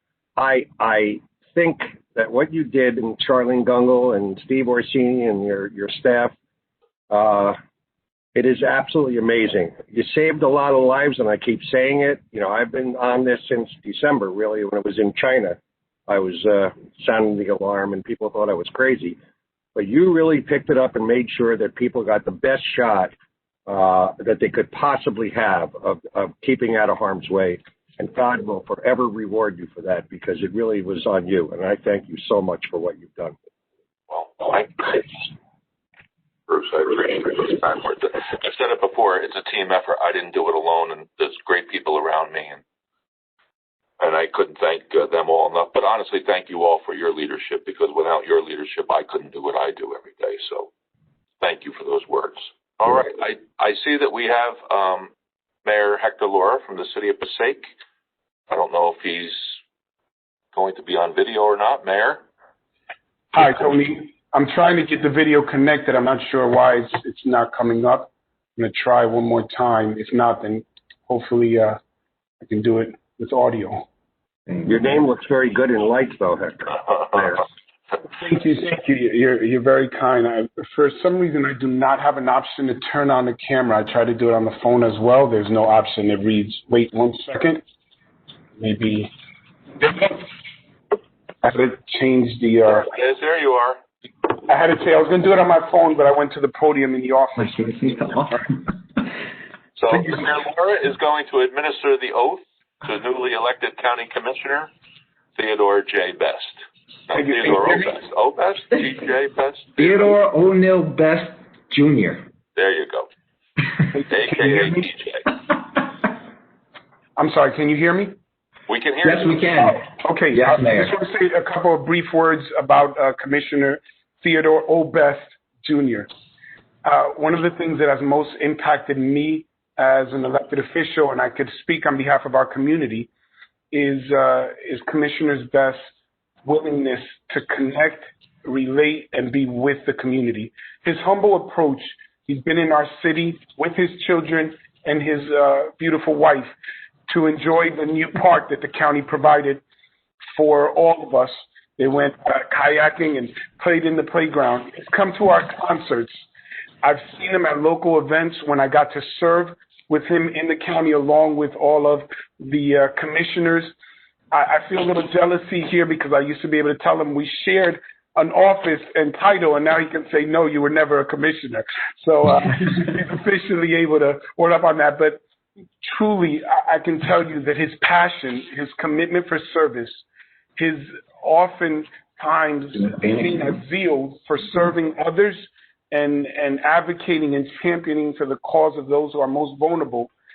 I I think that what you did and Charlene Gungle and Steve Orsini and your your staff, uh, it is absolutely amazing. You saved a lot of lives, and I keep saying it. You know, I've been on this since December, really, when it was in China. I was uh, sounding the alarm, and people thought I was crazy. But you really picked it up and made sure that people got the best shot uh, that they could possibly have of, of keeping out of harm's way. And God will forever reward you for that because it really was on you. And I thank you so much for what you've done. Well, I, Bruce, I appreciate it. It's backwards. I've said it before. It's a team effort. I didn't do it alone, and there's great people around me, and and I couldn't thank uh, them all enough. But honestly, thank you all for your leadership because without your leadership, I couldn't do what I do every day. So, thank you for those words. All right. I, I see that we have um, Mayor Hector Laura from the city of Passaic. I don't know if he's going to be on video or not, Mayor. Hi, Tony. I'm trying to get the video connected. I'm not sure why it's, it's not coming up. I'm going to try one more time. If not, then hopefully uh, I can do it with audio. Your name looks very good in lights, though, Hector. There. Thank you. Thank you. You're, you're very kind. I, for some reason, I do not have an option to turn on the camera. I try to do it on the phone as well. There's no option. It reads, wait one second. Maybe I had to change the, uh, Yes, there you are. I had to say I was going to do it on my phone, but I went to the podium in the office. So Mayor Laura is going to administer the oath to newly elected county commissioner Theodore J. Best. Not Thank you. Theodore O. Thank you. Best. O. Best? T. J. Best? Theodore O'Neill Best Jr. There you go. AKA TJ. I'm sorry. Can you hear me? We can hear Yes, you. we can. Okay. Yes, uh, Mayor. I just want to say a couple of brief words about uh, Commissioner Theodore O. Best Jr. Uh, one of the things that has most impacted me as an elected official, and I could speak on behalf of our community, is uh, is Commissioner Best's willingness to connect, relate, and be with the community. His humble approach. He's been in our city with his children and his uh, beautiful wife to enjoy the new park that the county provided for all of us. They went uh, kayaking and played in the playground. He's come to our concerts. I've seen him at local events when I got to serve with him in the county along with all of the uh, commissioners. I, I feel a little jealousy here because I used to be able to tell him we shared an office and title, and now he can say, no, you were never a commissioner. So uh, he's officially able to word up on that. But truly, I, I can tell you that his passion, his commitment for service, his oftentimes being a zeal for serving others and, and advocating and championing for the cause of those who are most vulnerable